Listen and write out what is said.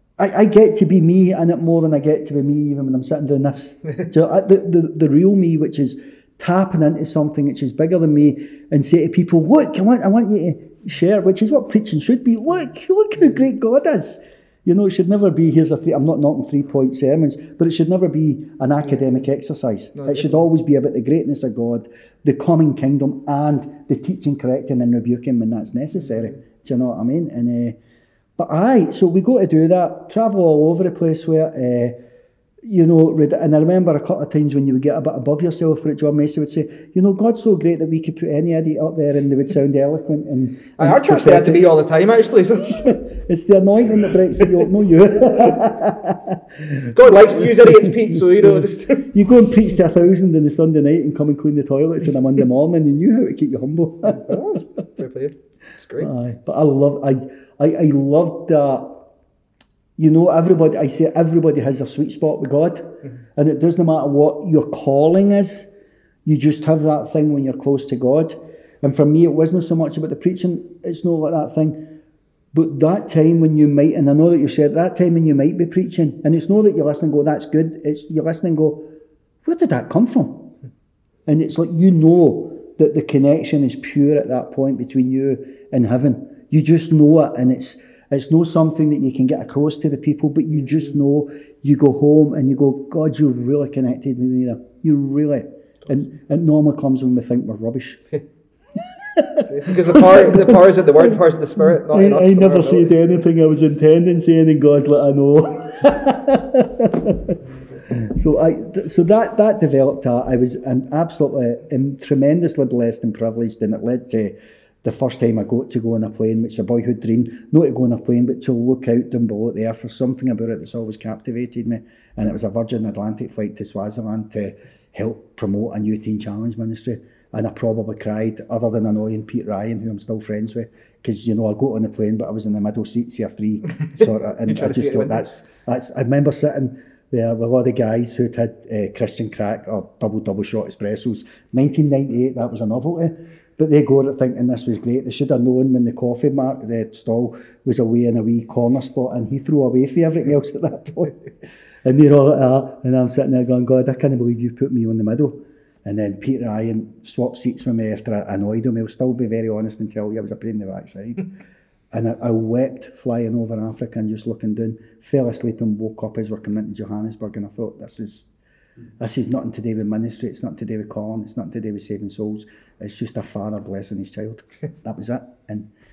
I, I get to be me in it more than I get to be me even when I'm sitting doing this. so I, the, the the real me, which is tapping into something which is bigger than me, and say to people, "Look, I want I want you to share," which is what preaching should be. Look, look how great God is. You know, it should never be. Here's a three. I'm not knocking three point sermons, but it should never be an academic exercise. it should always be about the greatness of God, the coming kingdom, and the teaching, correcting, and rebuking when that's necessary. Do you know what I mean? And uh, but aye, so we got to do that. Travel all over the place where, uh, you know, read- and I remember a couple of times when you would get a bit above yourself, where John Macy would say, you know, God's so great that we could put any idiot up there and they would sound eloquent and. And our church they had to be all the time actually. So It's the anointing that breaks the yoke, no you. God likes to use idiots, Pete. So you know, just you go and preach to a thousand on the Sunday night and come and clean the toilets on a Monday morning. and You knew how to keep you humble. that's fair play. It's great. Aye, but I love I I, I loved that. You know, everybody. I say everybody has a sweet spot with God, mm-hmm. and it doesn't matter what your calling is. You just have that thing when you're close to God. And for me, it wasn't so much about the preaching. It's not like that thing. But that time when you might, and I know that you said that time when you might be preaching, and it's not that you listen and go, that's good. It's you listen and go, where did that come from? Mm-hmm. And it's like you know that the connection is pure at that point between you and heaven. You just know it, and it's it's not something that you can get across to the people, but you just know. You go home and you go, God, you're really connected with me there. You really. And it normally comes when we think we're rubbish. Because the power, the power is in the word, the power is in the spirit, not I. I never said ability. anything I was intending saying, and God's let I know. so I, so that that developed. I was absolutely um, tremendously blessed and privileged, and it led to the first time I got to go on a plane, which is a boyhood dream. Not to go on a plane, but to look out down below the earth. There's something about it that's always captivated me, and it was a Virgin Atlantic flight to Swaziland to help promote a new teen challenge ministry. And I probably cried, other than annoying Pete Ryan, who I'm still friends with, because you know I got on the plane, but I was in the middle seat, seat three, sort of, and I trying to see just thought that's that's. I remember sitting there with a lot of guys who'd had uh, Christian crack or double double shot espressos. 1998, that was a novelty. But they go it thinking this was great. They should have known when the coffee mark, the stall was away in a wee corner spot and he threw away for everything else at that point. And they're all like that. And I'm sitting there going, God, I can't believe you put me in the middle. And then Peter Ryan swapped seats with me after I annoyed him. He'll still be very honest and tell you I was a pain in the backside. and I, I wept flying over Africa and just looking down. Fell asleep and woke up as we're coming into Johannesburg. And I thought, this is this is nothing to do with ministry. It's nothing to do with calling. It's nothing to do with saving souls. It's just a father blessing his child. that was it. And